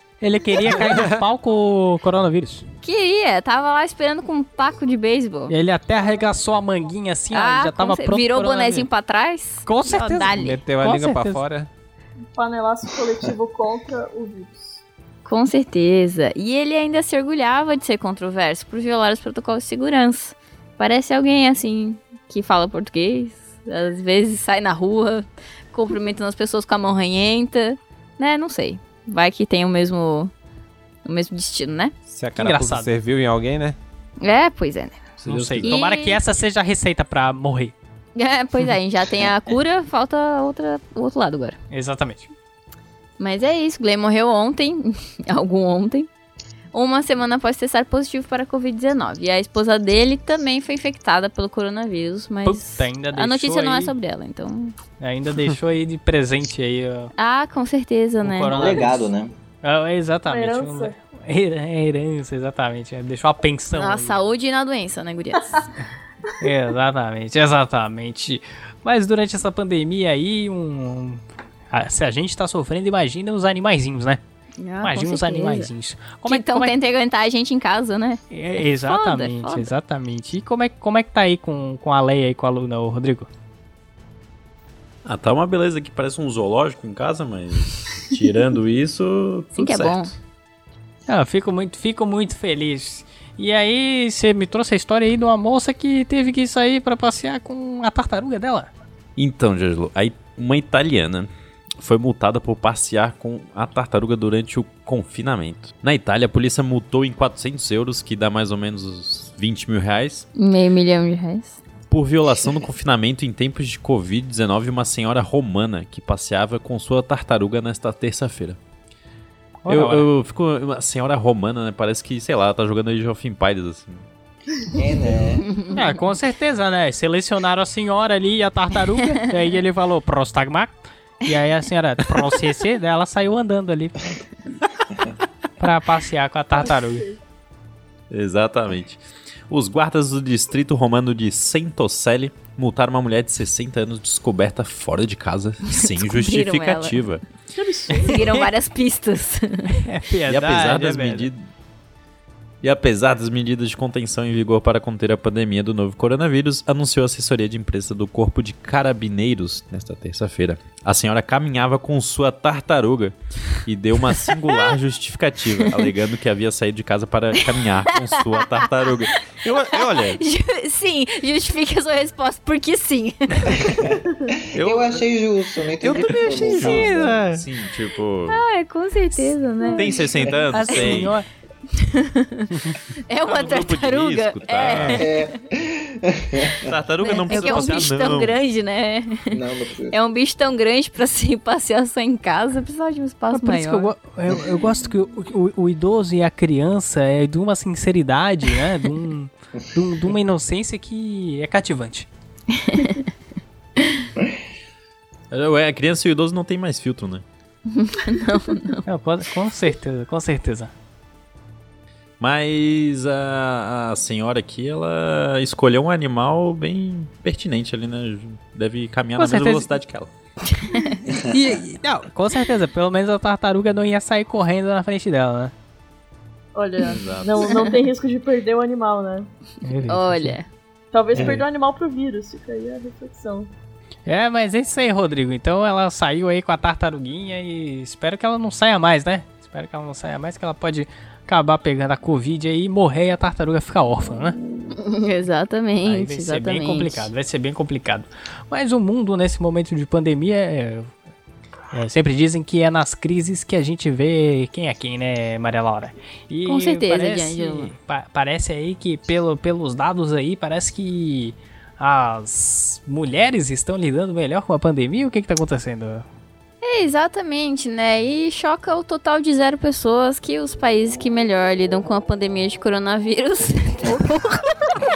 Ele queria cair no palco o coronavírus. Queria. é, Tava lá esperando com um taco de beisebol. Ele até arregaçou a manguinha assim, ó, Ah, ele já tava com cer- pronto. Virou o pro coronavírus. bonezinho pra trás? Com certeza. Dali. Meteu a Com língua pra certeza. fora. Um Panelaço coletivo contra o vírus. Com certeza. E ele ainda se orgulhava de ser controverso por violar os protocolos de segurança. Parece alguém assim que fala português, às vezes sai na rua, cumprimentando as pessoas com a mão ranhenta, né? Não sei. Vai que tem o mesmo o mesmo destino, né? Se a Que carapuça engraçado. serviu em alguém, né? É, pois é. né? Não sei. E- Tomara que essa seja a receita pra morrer. É, pois é, a gente já tem a cura, falta outra, o outro lado agora. Exatamente. Mas é isso, Glenn morreu ontem, algum ontem, uma semana após testar positivo para a Covid-19. E a esposa dele também foi infectada pelo coronavírus, mas Puta, ainda deixou É a notícia não é aí- sobre ela, então... Ainda deixou aí de presente aí, ó. Ah, com certeza, O né? coronavírus. Legado, né? Ah, exatamente. Herança. Um- Her- Herança, exatamente. é, Deixou a pensão. Na aí. saúde e na doença, né, gurias? Exatamente, exatamente. Mas durante essa pandemia aí, um. ah, Se a gente tá sofrendo, imagina os animaizinhos, né? Ah, Imagina os animaizinhos. Como é, que- então como é, tenta aguentar a gente em casa, né? é, exatamente, foda. exatamente. E como é, como é que tá aí com, com a Leia e com a Luna, ô Rodrigo? Ah, tá uma beleza que parece um zoológico em casa, mas. Tirando isso, Assim tudo que é bom. certo. Ah, fico muito, fico muito feliz. E aí, você me trouxe a história aí de uma moça que teve que sair pra passear com a tartaruga dela. Então, Angelo, aí uma italiana foi multada por passear com a tartaruga durante o confinamento. Na Itália, a polícia multou em 400 euros, que dá mais ou menos uns 20 mil reais, Meio milhão de reais. por violação do confinamento em tempos de Covid-19 uma senhora romana que passeava com sua tartaruga nesta terça-feira. Ora, Eu, ora. eu fico. Uma senhora romana, né? Parece que, sei lá, ela tá jogando Age of Empires, assim. É, né? Ah, com certeza, né? Selecionaram a senhora ali e a tartaruga. e aí ele falou prostagmac. E aí a senhora processê, daí ela saiu andando ali pra passear com a tartaruga. Exatamente. Os guardas do distrito romano de Sentocelli multaram uma mulher de 60 anos descoberta fora de casa sem Descobriram justificativa. Seguiram várias pistas. É E apesar das né, velho. medidas E apesar das medidas de contenção em vigor para conter a pandemia do novo coronavírus, anunciou a assessoria de imprensa do Corpo de Carabineiros nesta terça-feira. A senhora caminhava com sua tartaruga e deu uma singular justificativa, alegando que havia saído de casa para caminhar com sua tartaruga. Eu, eu, olha, Ju- sim, justifique a sua resposta, porque sim. Eu, achei justo, né? não entendi Eu também por que achei não. justo. É. Sim, tipo. Ah, com certeza, né? Tem 60 anos? A Tem. Tá senhora, É uma um no grupo de tartaruga. risco, tá? É. É, Tartaruga não É porque precisa é um passear, bicho não. tão grande, né? não, não precisa. É um bicho tão grande pra se passear só em casa, precisava de um espaço Ah, por isso que eu, maior. go- eu, eu gosto que o, o- o idoso e a criança é de uma sinceridade, né? De, um- de um- de uma inocência que é cativante. É, Ué, a criança e o idoso não tem mais filtro, né? Eu posso- com certeza, com certeza. Mas a, a senhora aqui, ela escolheu um animal bem pertinente ali, né? Deve caminhar Com na mesma certeza. velocidade que ela. E- e- não, com certeza, pelo menos a tartaruga não ia sair correndo na frente dela, né? Olha, Exato. não, não tem risco de perder o animal, né? Olha, Talvez É. perder o animal pro vírus, fica aí a reflexão. É, mas é isso aí, Rodrigo. Então ela saiu aí com a tartaruguinha e espero que ela não saia mais, né? Espero que ela não saia mais, que ela pode acabar pegando a Covid aí e morrer e a tartaruga ficar órfã, né? exatamente, Aí vai ser exatamente. bem complicado, vai ser bem complicado. Mas o mundo nesse momento de pandemia é, é, sempre dizem que é nas crises que a gente vê quem é quem, né, Maria Laura? E Com certeza, Diângelo. parece, pa- parece aí que pelo, pelos dados aí parece que as mulheres estão lidando melhor com a pandemia. O que que tá acontecendo? É, exatamente, né? E choca o total de zero pessoas que os países que melhor lidam com a pandemia de coronavírus.